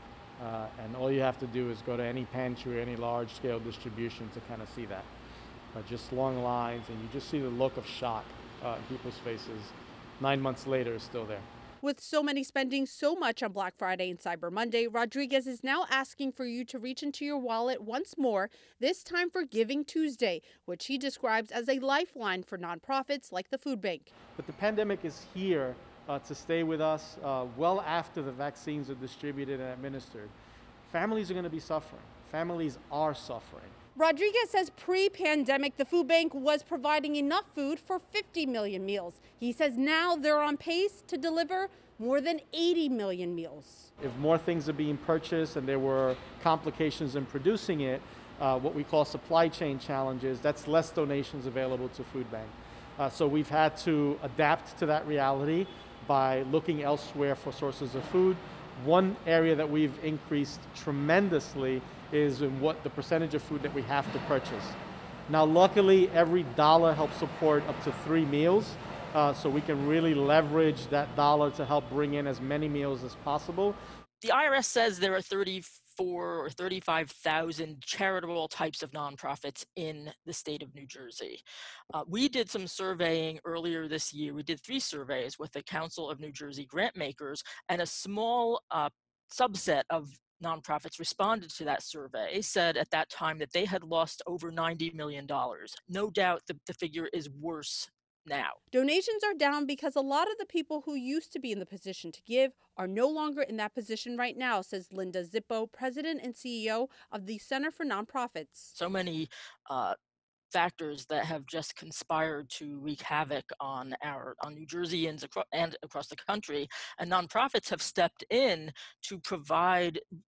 Uh, and all you have to do is go to any pantry or any large scale distribution to kind of see that. Uh, just long lines, and you just see the look of shock uh, in people's faces. Nine months later, is still there. With so many spending so much on Black Friday and Cyber Monday, Rodriguez is now asking for you to reach into your wallet once more, this time for Giving Tuesday, which he describes as a lifeline for nonprofits like the Food Bank. But the pandemic is here uh, to stay with us uh, well after the vaccines are distributed and administered. Families are going to be suffering. Families are suffering. Rodriguez says pre pandemic, the food bank was providing enough food for 50 million meals. He says now they're on pace to deliver more than 80 million meals. If more things are being purchased and there were complications in producing it, uh, what we call supply chain challenges, that's less donations available to food bank. Uh, so we've had to adapt to that reality by looking elsewhere for sources of food. One area that we've increased tremendously is in what the percentage of food that we have to purchase. Now, luckily, every dollar helps support up to three meals, uh, so we can really leverage that dollar to help bring in as many meals as possible. The IRS says there are 34 or 35,000 charitable types of nonprofits in the state of New Jersey. Uh, we did some surveying earlier this year. We did three surveys with the Council of New Jersey grant makers, and a small uh, subset of nonprofits responded to that survey said at that time that they had lost over $90 million. No doubt the, the figure is worse now. Donations are down because a lot of the people who used to be in the position to give are no longer in that position right now, says Linda Czipo, president and CEO of the Center for Nonprofits. So many uh, factors that have just conspired to wreak havoc on our on New Jerseyans acro- and across the country, and nonprofits have stepped in to provide